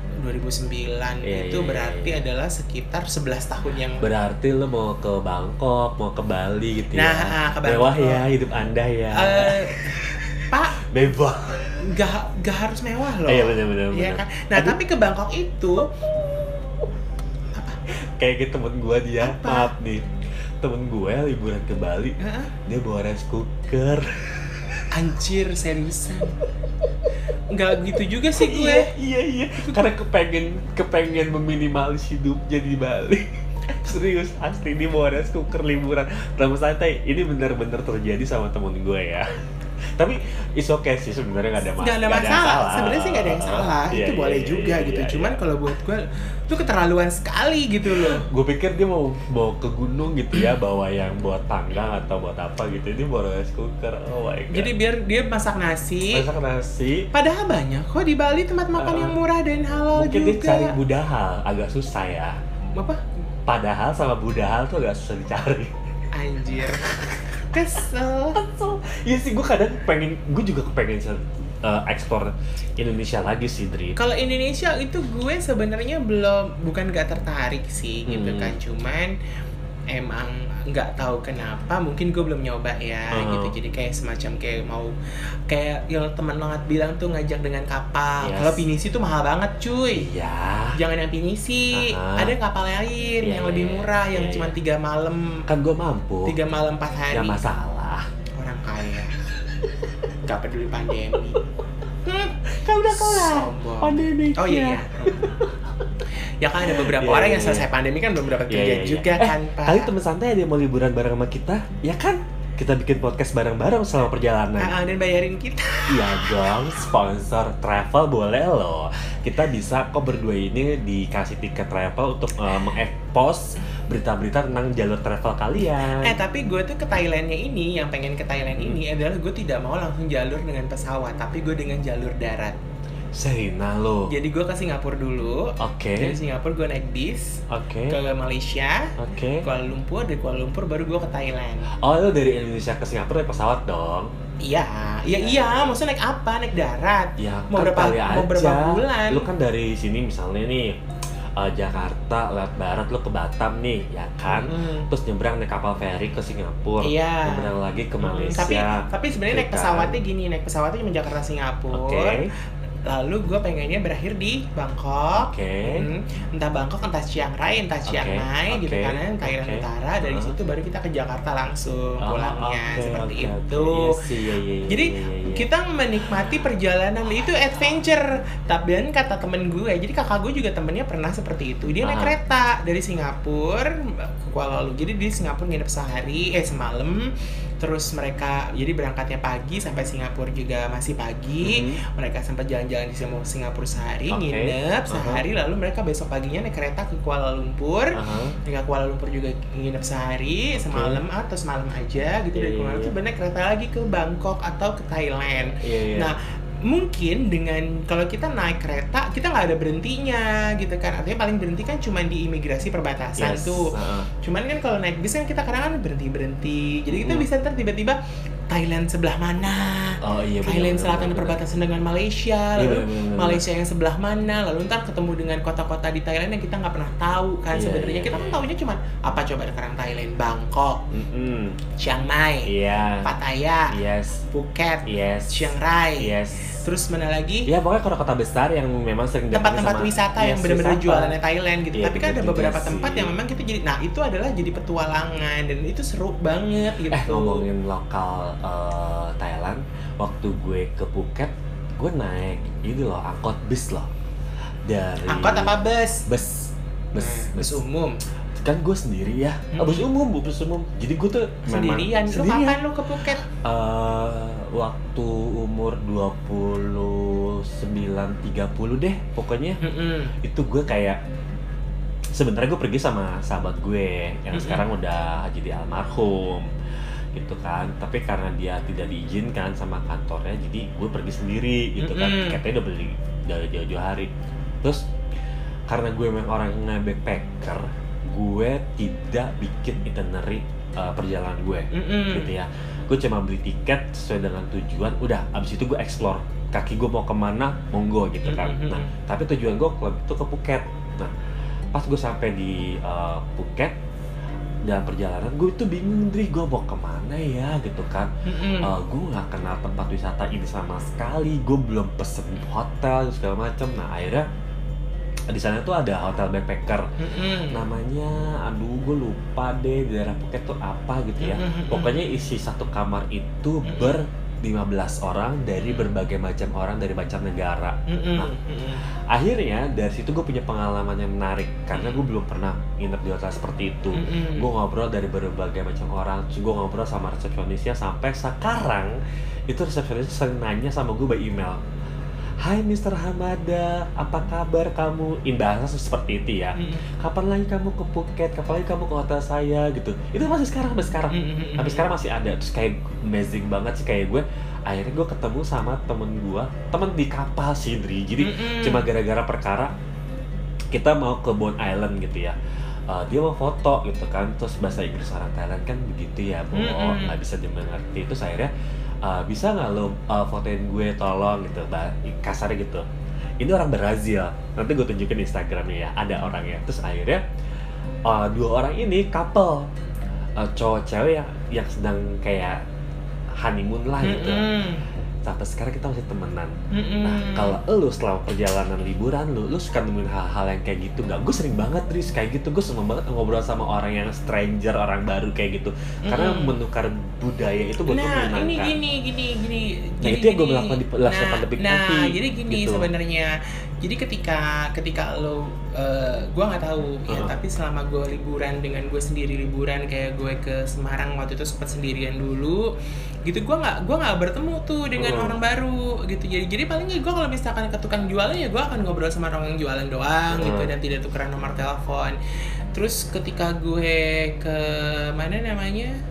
2009 Iya, itu iya, berarti iya. adalah sekitar 11 tahun yang berarti lu mau ke Bangkok mau ke Bali gitu Nah, ya ke mewah ya hidup anda ya. Eh, Pak. Bebas nggak nggak harus mewah loh. Iya benar benar Iya kan? Nah, Aduh, tapi ke Bangkok itu kayak gitu temen gue dia Apa? maaf nih temen gue liburan ke Bali Heeh. dia bawa rice cooker anjir seriusan. Nggak gitu juga sih gue. iya iya iya karena kepengen kepengen meminimalis hidupnya di Bali serius asli dia bawa rice cooker liburan dalam santai ini benar-benar terjadi sama temen gue ya tapi is okay sih sebenarnya nggak ada, mas- Nggak ada nggak masalah. Sebenarnya sih nggak ada yang salah. Iya, itu iya, boleh iya, juga iya, gitu. iya, Cuman iya. kalau buat gue itu keterlaluan sekali gitu loh. gue pikir dia mau mau ke gunung gitu ya bawa yang buat tangga atau buat apa gitu ini bawa rice cooker oh my god Jadi biar dia masak nasi. masak nasi Padahal banyak kok di Bali tempat makan Uh, yang murah dan halal mungkin dia juga. cari budahal agak susah ya Apa? padahal sama budahal tuh agak susah dicari Anjir. Kesel. Iya sih gue kadang pengen gue juga kepengen uh, ekspor Indonesia lagi sih Dri Kalau Indonesia itu gue sebenarnya belum bukan gak tertarik sih gitu Hmm. kan. Cuman emang nggak tahu kenapa mungkin gue belum nyoba ya Uh-huh. gitu jadi kayak semacam kayak mau kayak yang teman banget bilang tuh ngajak dengan kapal Yes. kalau pinisi tuh mahal banget cuy iya jangan yang pinisi Aha. ada kapal lain Iya, yang lebih iya, murah yang iya, cuma iya. tiga malam kan gue mampu tiga malam empat hari nggak masalah kaya gak peduli pandemi kan udah Sombong. pandemi oh iya, iya. ya kan ada beberapa Iya, orang iya, yang selesai iya. pandemi kan belum dapat Iya, kerja iya, iya. juga Eh, kan pak kali teman santai ada yang mau liburan bareng sama kita ya kan kita bikin podcast bareng-bareng selama perjalanan Ah, ah, dan bayarin kita Iya dong, sponsor travel boleh loh. Kita bisa kok berdua ini dikasih tiket travel untuk uh, mengekspos berita-berita tentang jalur travel kalian. Eh tapi gue tuh ke Thailandnya ini, yang pengen ke Thailand Hmm. ini adalah gue tidak mau langsung jalur dengan pesawat, tapi gue dengan jalur darat. Serina lo. Jadi gue ke Singapura dulu, Oke. dari Singapura gue naik bis Oke. ke Malaysia, Oke. Kuala Lumpur, dari Kuala Lumpur baru gue ke Thailand. Oh, lo dari Indonesia ke Singapura naik pesawat dong. Iya, iya iya, maksudnya naik apa? Naik darat. Ya, Mau kan berapa- mau berapa aja. bulan? Lu kan dari sini misalnya nih uh, Jakarta lewat barat lu ke Batam nih, ya kan? Mm. Terus nyebrang naik kapal feri ke Singapura. Iya. Nyebrang lagi ke Mm, Malaysia. Tapi tapi sebenarnya naik Gitu kan. pesawatnya gini, naik pesawatnya cuma Jakarta Singapura. Oke. Lalu gue pengennya berakhir di Bangkok. Oke. Hmm, entah Bangkok, entah Chiang Rai, entah Chiang Oke, Mai gitu oke, kan Thailand oke. Utara. Dari Uh-huh. situ baru kita ke Jakarta langsung Oh, pulangnya oke, seperti oke, oke. itu. Iya sih, iya, iya, iya, Jadi iya, iya. Kita menikmati perjalanan itu adventure. Tapi dan kata temen gue, jadi kakak gue juga temennya pernah seperti itu. Dia naik Ah. kereta dari Singapura ke Kuala Lumpur. Jadi di Singapura nginep sehari, eh semalam. Terus mereka jadi berangkatnya pagi sampai Singapura juga masih pagi. Mhm. Mereka sempat jalan-jalan di Singapura Singapura sehari, Oke. nginep Aha. sehari. Lalu mereka besok paginya naik kereta ke Kuala Lumpur. Aha. Mereka Kuala Lumpur juga nginep sehari, Oke. semalam atau semalam aja gitu Iya, dari iya, Kuala Lumpur iya. naik kereta lagi ke Bangkok atau ke Thailand. Iya, iya. Nah, mungkin dengan kalau kita naik kereta kita nggak ada berhentinya gitu kan artinya paling berhenti kan cuma di imigrasi perbatasan Yes. tuh Heeh. cuman kan kalau naik bis kan kita kadang kan berhenti berhenti jadi kita Mm. bisa ntar tiba-tiba Thailand sebelah mana Oh iya Thailand benar, selatan benar, perbatasan dengan Malaysia Iya, lalu benar, benar. Malaysia yang sebelah mana lalu ntar ketemu dengan kota-kota di Thailand yang kita nggak pernah tahu kan Iya, sebenarnya iya, kita kan iya. tahunya cuma apa coba sekarang Thailand Bangkok Mm-mm. Chiang Mai Iya. Pattaya Yes. Phuket Yes. Chiang Rai Yes. Terus mana lagi Ya pokoknya kota-kota besar yang memang sering tempat-tempat sama- wisata yang Yes, benar-benar jualannya Thailand gitu. Iya, Tapi kan ada beberapa sih. tempat yang memang kita jadi nah itu adalah jadi petualangan dan itu seru banget gitu. Eh ngomongin lokal eh, Thailand, waktu gue ke Phuket, gue naik ini loh angkot bis loh dari Angkot apa bus? bus bus Nah, bus bus umum. Kan gue sendiri ya Hmm. Bus umum bus umum jadi gue tuh Sendirian. Lu sendirian. kapan lu ke Phuket? Eh, waktu umur 29 30 deh pokoknya Mm-mm. itu gue kayak sebenarnya gue pergi sama sahabat gue yang Mm-mm. sekarang udah jadi almarhum gitu kan tapi karena dia tidak diizinkan sama kantornya jadi gue pergi sendiri gitu kan Mm-mm. tiketnya udah beli dari jauh-jauh hari terus karena gue memang orang yang backpacker gue tidak bikin itinerary uh, perjalanan gue Mm-mm. gitu ya gue cuma beli tiket sesuai dengan tujuan udah abis itu gue explore kaki gue mau ke mana monggo gitu kan Mm-mm. nah tapi tujuan gue waktu itu ke Phuket nah pas gue sampai di uh, Phuket dalam perjalanan gue itu bingung Dri gue mau ke mana ya gitu kan Mm-mm. Uh, gue nggak kenal tempat wisata ini sama sekali gue belum pesen hotel segala macam nah akhirnya di sana tuh ada hotel backpacker Mm-mm. namanya aduh gue lupa deh di daerah Phuket tuh apa gitu ya Mm-mm. pokoknya isi satu kamar itu Mm-mm. ber 15 orang dari berbagai macam orang dari macam negara Mm-mm. Nah. Mm-mm. akhirnya dari situ gue punya pengalaman yang menarik karena gue belum pernah nginep di hotel seperti itu Mm-mm. gue ngobrol dari berbagai macam orang gue ngobrol sama resepsionisnya sampai sekarang itu resepsionis sering nanya sama gue by email Hai Mr. Hamada, apa kabar kamu? In bahasa seperti itu ya. Mm-mm. Kapan lagi kamu ke Phuket? Kapan lagi kamu ke hotel saya gitu? Itu masih sekarang, sampai sekarang. Mm-mm. Sampai sekarang masih ada. Terus kayak amazing banget sih kayak gue. Akhirnya gue ketemu sama temen gue, temen di kapal sih, Dri. Jadi Mm-mm. cuma gara-gara perkara kita mau ke Bond Island gitu ya Uh, dia mau foto gitu kan terus bahasa Inggris orang Thailand kan begitu ya Mm-mm. nggak bisa dimengerti terus akhirnya uh, bisa nggak lo uh, fotoin gue tolong gitu bah- kasarnya gitu. Ini orang Brazil. Nanti gue tunjukin Instagramnya ya ada orangnya. Terus akhirnya uh, dua orang ini couple. Uh, cowok cewek yang yang sedang kayak honeymoon lah gitu. Mm-mm. Sampai sekarang kita masih temenan Mm-mm. Nah, kalau lu selama perjalanan liburan lu, lu suka nemuin hal-hal yang kayak gitu nggak? Gue sering banget, Riz, kayak gitu. Gue seneng banget ngobrol sama orang yang stranger, orang baru kayak gitu. Karena Mm-mm. menukar budaya itu buat gue nah menyenangkan. ini gini gini gini Nah, jadi itu yang gini. melakukan di Last nah, Pandemic nah nanti, jadi gini gitu. sebenarnya jadi ketika ketika lo eh, gua nggak tahu ya Uh-huh. tapi selama gue liburan dengan gue sendiri liburan kayak gue ke Semarang waktu itu sempat sendirian dulu gitu gue nggak gua nggak bertemu tuh dengan Uh-huh. orang baru gitu jadi jadi paling gue kalau misalkan ke tukang jualan ya gue akan ngobrol sama orang yang jualan doang gitu Uh-huh. dan tidak tukeran nomor telepon terus ketika gue ke mana namanya